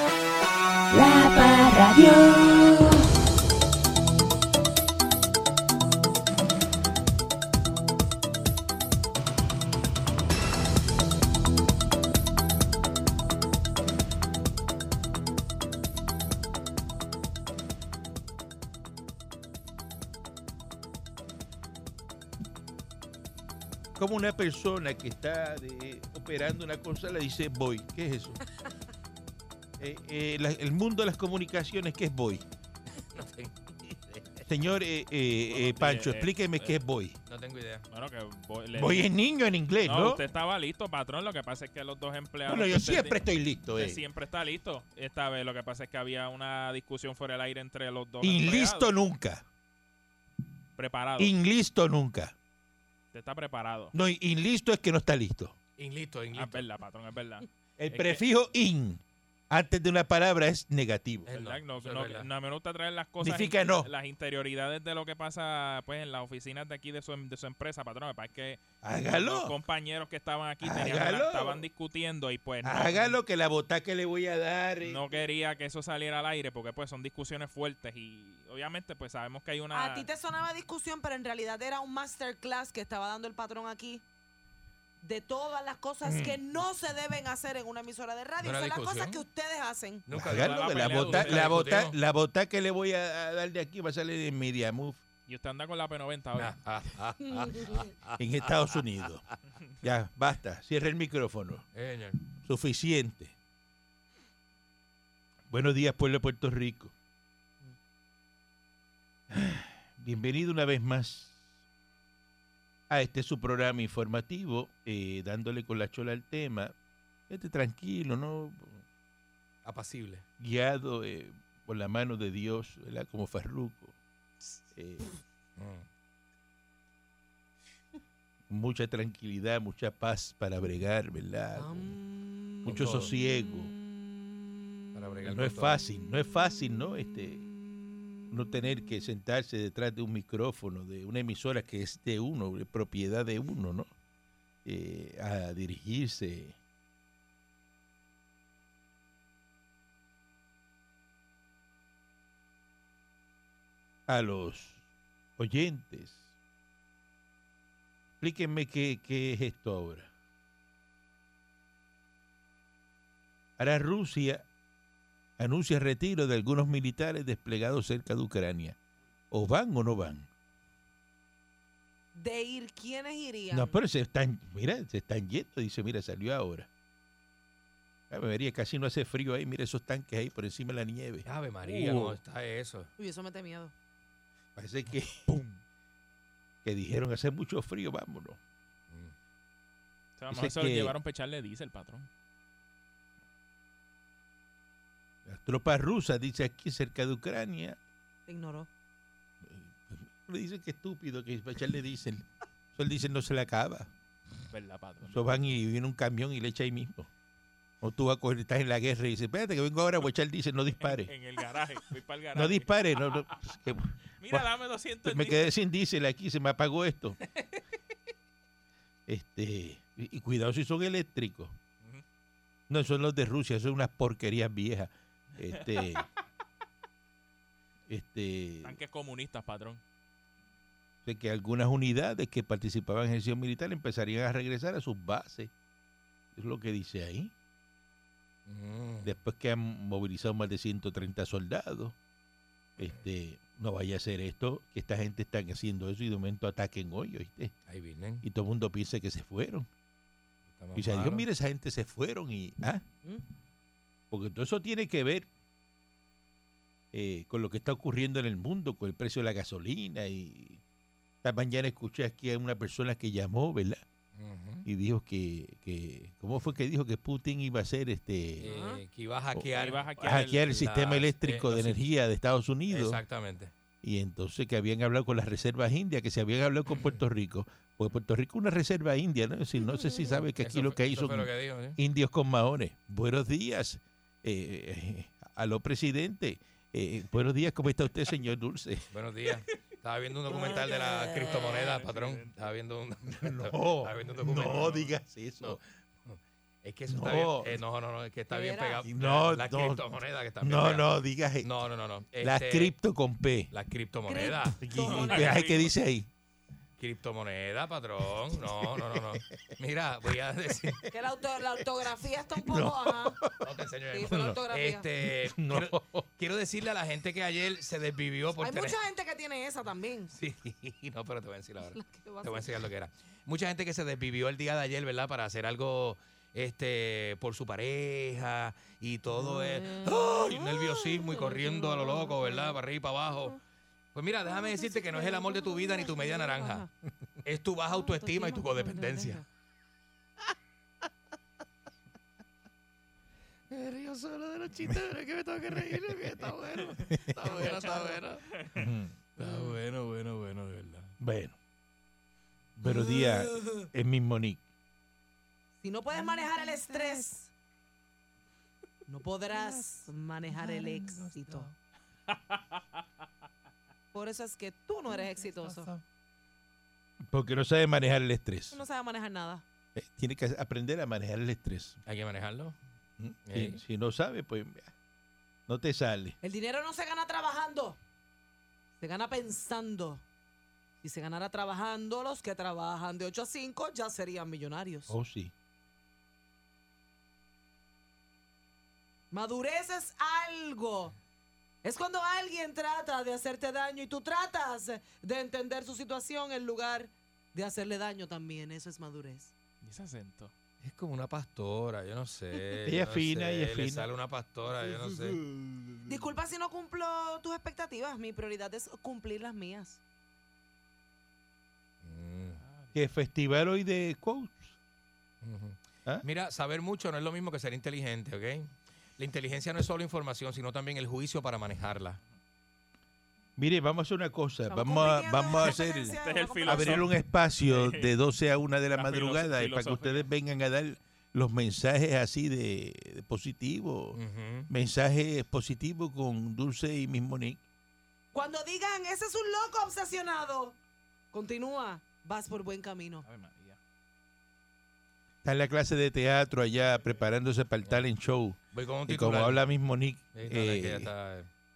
La Parradio. como una persona que está de- operando una consola dice voy. ¿Qué es eso? Eh, eh, la- el mundo de las comunicaciones, ¿qué es voy? No tengo, Señor eh, eh, eh, tiene- Pancho, eh, explíqueme eh, qué es voy. no tengo idea. Bueno, que voy, le- Voy es niño en inglés, no, ¿no? usted estaba listo, patrón. Lo que pasa es que los dos empleados. Bueno, yo que usted siempre tiene- estoy listo. usted eh. siempre está listo. Esta vez lo que pasa es que había una discusión fuera del aire entre los dos. Inlisto empleados. nunca. Preparado. Inlisto nunca. Usted está preparado. No, y inlisto es que no está listo. Inlisto, Ah, es inlisto. verdad, patrón, es verdad. El Es que- prefijo in antes de una palabra es negativo. Eh, no, ¿Verdad? No, eso es no- verdad. no me gusta traer las cosas. Significa no. Las interioridades de lo que pasa pues en las oficinas de aquí de su, de su empresa, patrón. Me parece que los Hágalo. compañeros que estaban aquí tenían una- Hágalo. estaban discutiendo y pues. no- Hágalo que la botá que le voy a dar. eh. no quería que eso saliera al aire porque pues son discusiones fuertes y obviamente pues sabemos que hay una Ah. A ti te sonaba discusión, pero en realidad era un masterclass que estaba dando el patrón aquí de todas las cosas que no se deben hacer en una emisora de radio. Mm. No era Son las cosas discusión. que ustedes hacen. Nunca Hágalo, la que la pelea, botá, usted la la botá, discutimos. la botá que le voy a a dar de aquí va a salir en Media Move y usted anda con la P90 hoy. Ah. en Estados Unidos. Ya, basta. Cierre el micrófono. Eh, señor. Suficiente. Buenos días, pueblo de Puerto Rico. Bienvenido una vez más a este su programa informativo, eh, dándole con la chola al tema. Este tranquilo, ¿no? Apacible. Guiado eh, por la mano de Dios, ¿verdad? Como Eh, Farruco. mm. mucha tranquilidad, mucha paz para bregar, ¿verdad? Con Mucho todo. sosiego. Para bregar No con es todo. fácil, no es fácil, ¿no? Este, no tener que sentarse detrás de un micrófono, de una emisora que es de uno, de propiedad de uno, ¿no? Eh, a dirigirse. A los oyentes. Explíquenme qué, qué es esto ahora. Ahora Rusia anuncia retiro de algunos militares desplegados cerca de Ucrania. ¿O van o no van? De ir, ¿quiénes irían? No, pero se están, mira, se están yendo. Dice, mira, salió ahora. Ya me vería, casi no hace frío ahí. Mira esos tanques ahí por encima de la nieve. Ave María, Uh. ¿cómo está eso? Uy, eso me da miedo. Parece que, que dijeron, hace mucho frío, vámonos. O sea, a Dice lo mejor se lo que- llevaron para echarle diésel, patrón. Las tropas rusas, dice aquí, cerca de Ucrania. Te ignoró. Le dicen que estúpido, que para echarle dicen. Eso el dicen no se le acaba. ¿Verdad, patrón? Eso van y viene un camión y le echa ahí mismo. O tú vas a coger, estás en la guerra y dices, espérate que vengo ahora, voy a echar diésel, no En, dispare. en el garaje, voy para el No garaje. dispare, no, no. Mira, dame 200 me quedé sin diésel aquí, se me apagó esto. Este, y, y cuidado si son eléctricos. Ujú. No, son los de Rusia, son unas porquerías viejas. Este, este, tanques comunistas, patrón. de que algunas unidades que participaban en ejercicio militar empezarían a regresar a sus bases. Es lo que dice ahí. Mm. después que han movilizado más de 130 soldados. Este, no vaya a ser esto, que esta gente están haciendo eso y de momento ataquen hoy, ¿oíste? Ahí vienen. Y todo el mundo piensa que se fueron. Estamos Y dice, Dios, malos. mire, esa gente se fueron y... ¿ah? ¿Mm? Porque todo eso tiene que ver eh, con lo que está ocurriendo en el mundo, con el precio de la gasolina y... Esta mañana escuché aquí a una persona que llamó, ¿verdad? Ujú. Y dijo que, que... ¿Cómo fue que dijo que Putin iba a ser este... Eh, que iba a hackear. Que iba a a hackear hackear el las- sistema eléctrico de eh, los- energía de Estados Unidos Exactamente. y entonces que habían hablado con las reservas indias, que se habían hablado con Puerto Rico, porque Puerto Rico es una reserva india, ¿no? Si, no sé si sabe que aquí Mm, Eso lo fue- que hay eso son fue lo que dijo, ¿eh? indios con maones. Buenos días, eh, aló presidente. Eh, buenos días, ¿cómo está usted, señor Dulce? Buenos días. Estaba viendo un documental de la criptomoneda, patrón. Estaba viendo un, No, estaba viendo un documental. no digas eso. Es que eso No. está bien. eh, no, no, no, es que está ¿De bien veras? pegado. No, la no. criptomoneda que está bien No, pegada. no digas eso. No, no, no, no. la Este, cripto con P. La criptomoneda. Y- y- Criptomoneda. ay, ¿Qué dice ahí? Criptomoneda, patrón. No, no, no, no. Mira, voy a decir. Que la, auto- la ortografía está un poco. ajá. No te enseño Sí, el- fue la ortografía. Este, No. quiero, quiero decirle a la gente que ayer se desvivió por Hay tener. mucha gente que tiene esa también. Sí, no, pero te voy a decir ahora. La que va a Te voy a ser- enseñar lo que era. Mucha gente que se desvivió el día de ayer, ¿verdad? Para hacer algo este por su pareja y todo es ¡ay! un nerviosismo y corriendo a lo loco, ¿verdad? Para arriba y para abajo. Pues mira, déjame decirte que no es el amor de tu vida ni tu media naranja. Es tu baja autoestima y tu codependencia. Me río solo de los chistes, pero es que me tengo que reír porque está bueno. Está bueno, está bueno. Está bueno, bueno, bueno, de verdad. Bueno. Pero día es mismo Nick. Si no puedes manejar el estrés, no podrás manejar el éxito. Por eso es que tú no eres exitoso. Porque no sabe manejar el estrés. Tú no sabes manejar nada. Eh, Tiene que aprender a manejar el estrés. Hay que manejarlo. ¿Mm? Si- Ey. Si no sabe, pues mira, no te sale. El dinero no se gana trabajando, se gana pensando. Si se ganara trabajando, los que trabajan de 8 a 5 ya serían millonarios. Oh, sí. Madurez es algo. Es cuando alguien trata de hacerte daño y tú tratas de entender su situación en lugar de hacerle daño también. Eso es madurez. Y ese acento. Es como una pastora, yo no sé. Ella yo es no fina, sé, ella es le fina. sale una pastora, yo no sé. Mm. Disculpa si no cumplo tus expectativas. Mi prioridad es cumplir las mías. Mm, Que festival hoy de quotes. ujú. ¿Ah? Mira, saber mucho no es lo mismo que ser inteligente, ¿ok? La inteligencia no es solo información, sino también el juicio para manejarla. Mire, vamos a hacer una cosa. Estamos Vamos a, compitiendo vamos a en hacer, competencia, Este es una el competencia. filósofo. abrir un espacio de 12 a 1 de la, La filoso- madrugada y para que filosofía. ustedes vengan a dar los mensajes así de, de positivo. Ujú. Mensajes positivos con Dulce y Miss Monique. Cuando digan, ese es un loco obsesionado, continúa. Vas por buen camino. Ave María. Está en la clase de teatro allá preparándose para el talent show. Voy con un Y como titular. habla Miss Monique, Eh, no, no, es que ya eh, está, eh.